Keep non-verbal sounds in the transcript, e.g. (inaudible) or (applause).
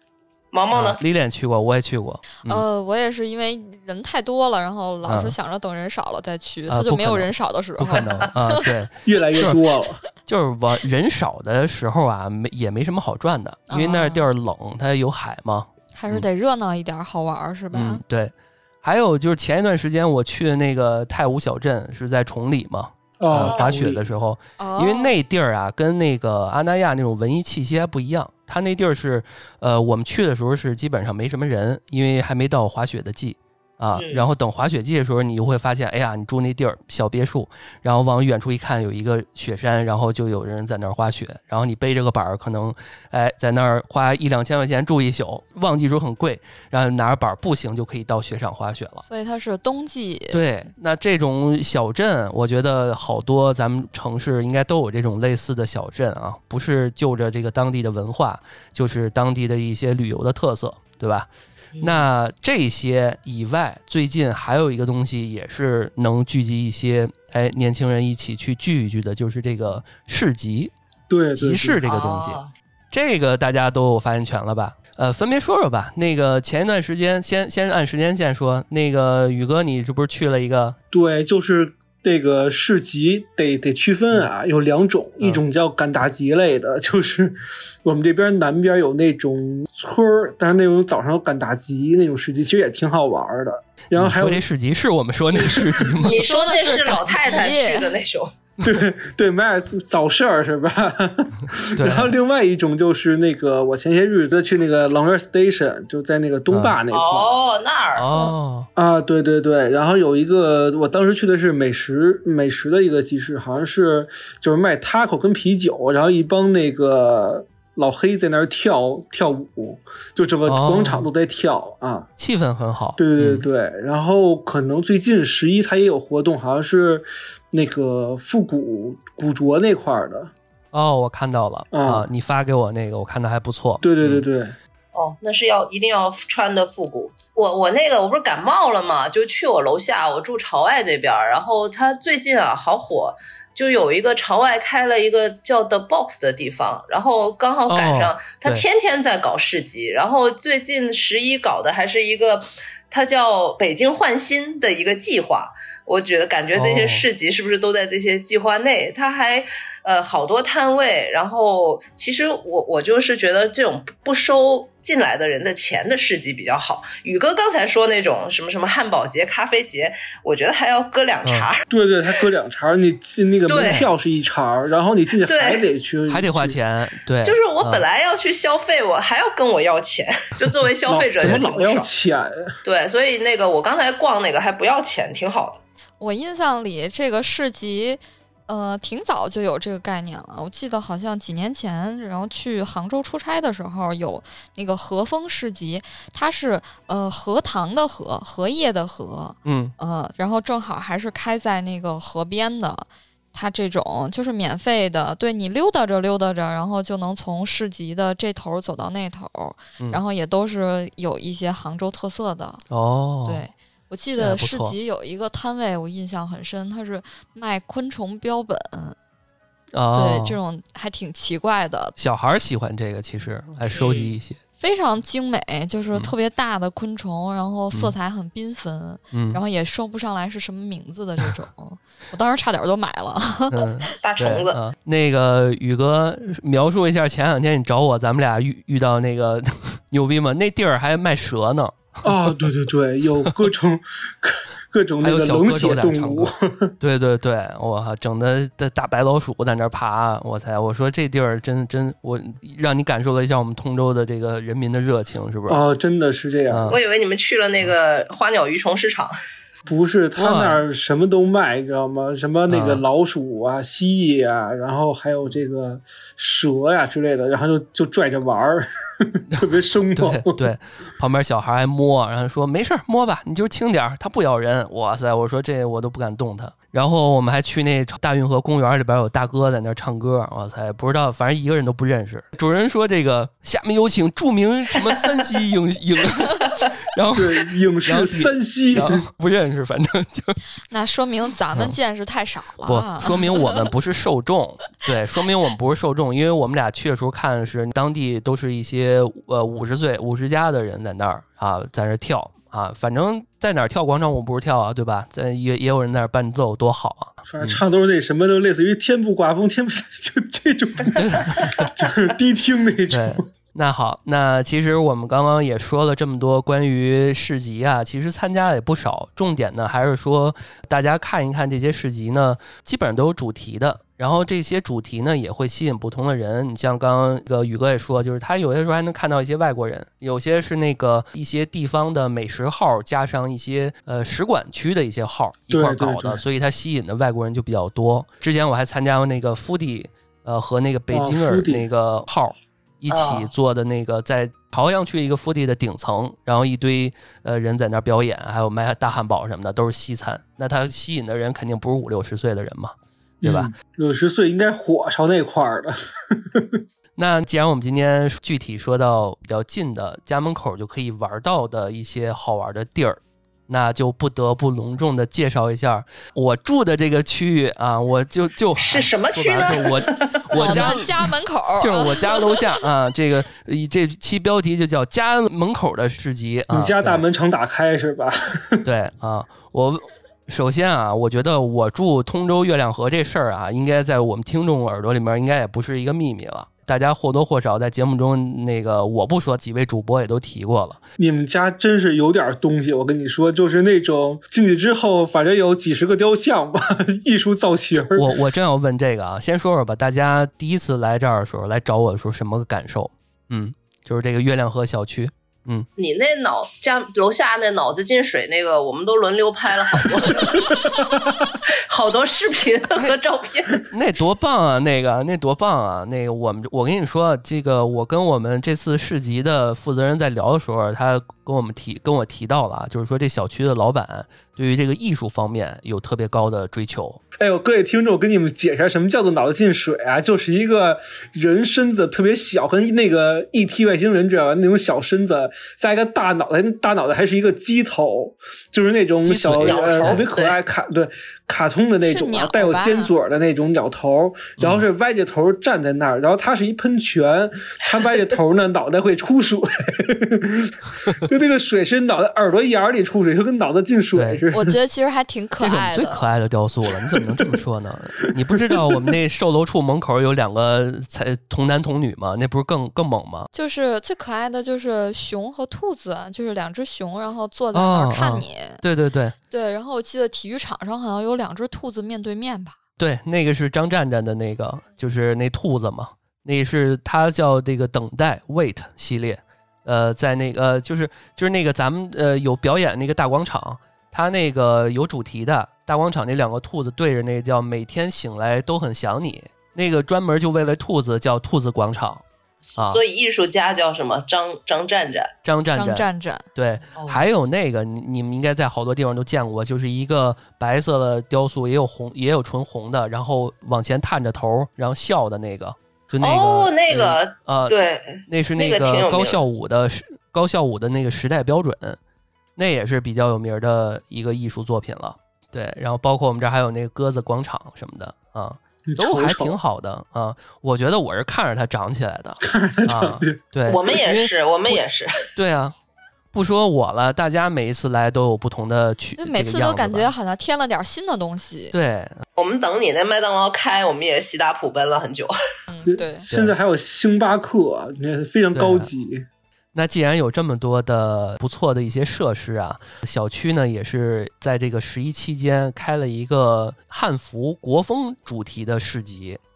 毛毛嗯啊呢？李脸去过，我也去过，嗯呃，我也是因为人太多了，然后老嗯是想着等人少了再去，啊他不就可没有能人少的时不候。可能 (laughs) 啊，对。越来越是多了，就是往人少的时候啊，没也没什么好转的，因为那儿地儿冷，它有海嘛。还是得热闹一点儿，好玩儿是吧？嗯，对。还有就是前一段时间我去那个太武小镇，是在崇礼嘛，哦啊，滑同雪意的时候，哦，因为那地儿啊跟那个阿那亚那种文艺气息还不一样。它那地儿是，呃，我们去的时候是基本上没什么人，因为还没到滑雪的季啊。嗯然后等滑雪季的时候，你就会发现，哎呀，你住那地儿小别墅，然后往远处一看有一个雪山，然后就有人在那儿滑雪，然后你背着个板儿，可能哎在那儿花一两千块钱住一宿，旺季时候很贵，然后拿着板儿步行就可以到雪场滑雪了。所以它是冬季。对，嗯那这种小镇，我觉得好多咱们城市应该都有这种类似的小镇啊，不是就着这个当地的文化，就是当地的一些旅游的特色，对吧？嗯那这些以外，最近还有一个东西也是能聚集一些哎年轻人一起去聚一聚的，就是这个市集、对对集市对，啊这个东西。哦这个大家都有发言权了吧？呃，分别说说吧。那个前一段时间，先先按时间线说，那个宇哥，你这不是去了一个对，就是这个市集得得区分啊，有两种，嗯一种叫赶达集类的， (laughs) 就是我们这边南边有那种村儿，但是那种早上有赶达集那种市集，其实也挺好玩儿的。然后你还有说这市集是我们说那个市集 (laughs) 吗？你说哦那说的是是老太太赶集去的那种，对买点早市儿是吧？ (laughs) 对然后另外一种就是那个我前些日子去那个 Longer Station，就在那个东坝那块儿。哦，那儿哦，啊，对对对，然后有一个，我当时去的是美食美食的一个集市，好像是就是卖 taco 跟啤酒，然后一帮那个老黑在那儿跳跳舞，就整个哦广场都在跳、啊。气氛很好。对对嗯对，然后可能最近十一它也有活动，好像是那个复古古着那块儿的。哦，我看到了嗯啊，你发给我那个，我看的还不错。对对对嗯对，哦，那是要一定要穿的复古。我我那个我不是感冒了嘛，就去我楼下，我住朝外那边儿，然后他最近啊好火，就有一个朝外开了一个叫 The Box 的地方，然后刚好赶上、哦他对天天在搞市集，然后最近十一搞的还是一个，他叫北京换新的一个计划。我觉得感觉这些哦市集是不是都在这些计划内？他还呃好多摊位，然后其实我我就是觉得这种不不收进来的人的钱的市集比较好。宇哥刚才说那种什么什么汉堡节、咖啡节，我觉得还要搁两嗯茬 (laughs) 儿，对对，它搁两茬儿，你进那个门对票是一茬儿，然后你进去还得去，还得花去。钱，对，就是我嗯本来来要去消费，我还要跟我要钱，就作为消费者怎么就挺老不爽要钱呀？对，所以那个我刚才逛那个还不要钱，挺好的。我印象里这个市集，呃，挺早就有这个概念了。我记得好像几年前，然后去杭州出差的时候，有那个和风市集，它是呃荷塘的荷，荷叶的荷，嗯呃，然后正好还是开在那个河边的。它这种就是免费的，对你溜达着溜达着，然后就能从市集的这头儿走到那头儿，嗯然后也都是有一些杭州特色的。哦，对，我记这还得不市错集有一个摊位，我印象很深，它是卖昆虫标本，哦对，这种还挺奇怪的，小孩儿喜欢这个，其实还收集一些，非常精美，就是嗯特别大的昆虫，然后色嗯彩很缤纷，嗯然后也说不上来是什么名字的这 (laughs) 种，我当时差点儿都买了。嗯， (laughs) 大对虫子，啊。那个宇哥描述一下，前两天你找我，咱们俩遇遇到那个 (laughs) 牛逼吗？那地儿还卖蛇呢， (laughs) 啊，对对对，有各种各各种还那有个小冷歌手血在动唱物歌，对对对，我靠，整的大大白老鼠在那儿爬，我才我说这地儿真真，我让你感受了一下我们通州的这个人民的热情，是不是？啊，真的是这样。啊我以为你们去了那个花鸟鱼虫市场，不是他那儿什么都卖，你知道吗？什么那个啊老鼠啊、蜥蜴啊，然后还有这个蛇呀、之类的，然后就就拽着玩儿， (laughs) 特别生猛。对 (laughs) 对，旁边小孩还摸，然后说没事儿摸吧，你就轻点儿，它不咬人。哇塞，我说这我都不敢动它。然后我们还去那大运河公园里边有大哥在那儿唱歌，哇塞，不知道，反正一个人都不认识。主人说这个下面有请著名什么山西影影，然后对，影然后视你三栖然后 (laughs) 不认识，反正就那 (laughs) 说明咱们嗯见识太少了不啊。说明我们不是受众，对，说明我们不是受众，因为我们俩去的时候看的是当地都是一些呃五十岁五十加的人在那儿啊，在那儿跳啊，反正在哪儿跳广场舞不是跳啊，对吧？在也也有人在那儿伴奏，多好啊！反正唱都是那什么，都类似于天不刮风，天不 (laughs) 就 (laughs) 这种，就是低听那对种。，那好，那其实我们刚刚也说了这么多关于市集啊，其实参加的也不少。重点呢还是说大家看一看这些市集呢，基本上都有主题的。然后这些主题呢也会吸引不同的人。你像刚刚那个宇哥也说，就是他有些时候还能看到一些外国人，有些是那个一些地方的美食号加上一些呃使馆区的一些号一块儿对对搞的，对所以它吸引的外国人就比较多。之前我还参加过那个 foodie，呃和那个北哦京尔 foodie 那个号。一起哦做的那个在朝阳区一个腹地的顶层，然后一堆呃人在那儿表演，还有卖大汉堡什么的，都是西餐。那它吸引的人肯定不是五六十岁的人嘛，对吧？嗯？六十岁应该火烧那块儿的。那既然我们今天具体说到比较近的家门口就可以玩到的一些好玩的地儿，那就不得不隆重的介绍一下我住的这个区域啊，我就就是什么区呢说白了我我好家的家门口就是啊我家楼下啊，这个以这期标题就叫家门口的市集啊。你家大对门常打开是吧？对啊，我首先啊，我觉得我住通州月亮河这事儿啊，应该在我们听众耳朵里面应该也不是一个秘密了。大家或多或少在节目中，那个我不说，几位主播也都提过了。你们家真是有点东西，我跟你说，就是那种进去之后，反正有几十个雕像吧， (laughs) 艺术造型儿。我我真要问这个啊，先说说吧，大家第一次来这儿的时候，来找我的时候什么个感受？嗯，就是这个月亮河小区，你那脑 (laughs) 家楼下那脑子进水那个，我们都轮流拍了好多，好多视频和照片。那多棒啊！那个那多棒啊！那个我们我跟你说，这个我跟我们这次市集的负责人在聊的时候，他跟我们提跟我提到了啊，就是说这小区的老板对于这个艺术方面有特别高的追求。哎呦，各位听众，我跟你们解释一下什么叫做脑子进水啊，就是一个人身子特别小，跟那个 ET 外星人主要那种小身子，加一个大脑袋，那大脑袋还是一个鸡头，就是那种鸡小嘴鸟呃头特别可爱卡对卡通的那是种鸟啊，带有吧尖嘴儿的那种鸟头，嗯然后是歪着头站在那儿，然后它是一喷泉，它歪着头呢， (laughs) 脑袋会 (laughs) 出水，就那个水是脑袋耳朵眼儿里出水，就跟脑子进水对似的。我觉得其实还挺可这是我爱们的。最可爱的雕塑了，你怎么能这么说呢？ (laughs) 你不知道我们那售楼处门口有两个才童男童女吗？那不是更更猛吗？就是最可爱的就是熊和兔子，就是两只熊，然后坐在那哦儿看哦你。对对对对，然后我记得体育场上好像有两只兔子面对面吧。对，那个是张战战的那个，就是那兔子嘛，那是他叫这个等待 wait 系列，呃，在那个、呃、就是就是那个咱们呃有表演那个大广场，他那个有主题的大广场那两个兔子对着那叫每天醒来都很想你，那个专门就为了兔子叫兔子广场，啊所以艺术家叫什么？张张战战，张战张战战战，对，哦还有那个你你们应该在好多地方都见过，就是一个白色的雕塑，也有红也有纯红的，然后往前探着头，然后笑的那个，就那个哦，那嗯个呃，对，那是那个挺有名高的校舞的时高校舞的那个时代标准，那也是比较有名儿的一个艺术作品了。对，然后包括我们这儿还有那个鸽子广场什么的啊，你瞅都还瞅挺好的啊。我觉得我是看着它长起来的，啊长得，对，我们因为也是，我们也是。对啊，不说我了，大家每一次来都有不同的曲，就每这个次都样子感吧觉好像添了点新的东西。对，我们等你那麦当劳开，我们也喜大普奔了很久。嗯，对，现在还有星巴克，你看非常高级。那既然有这么多的不错的一些设施啊，小区呢也是在这个十一期间开了一个汉服国风主题的市集。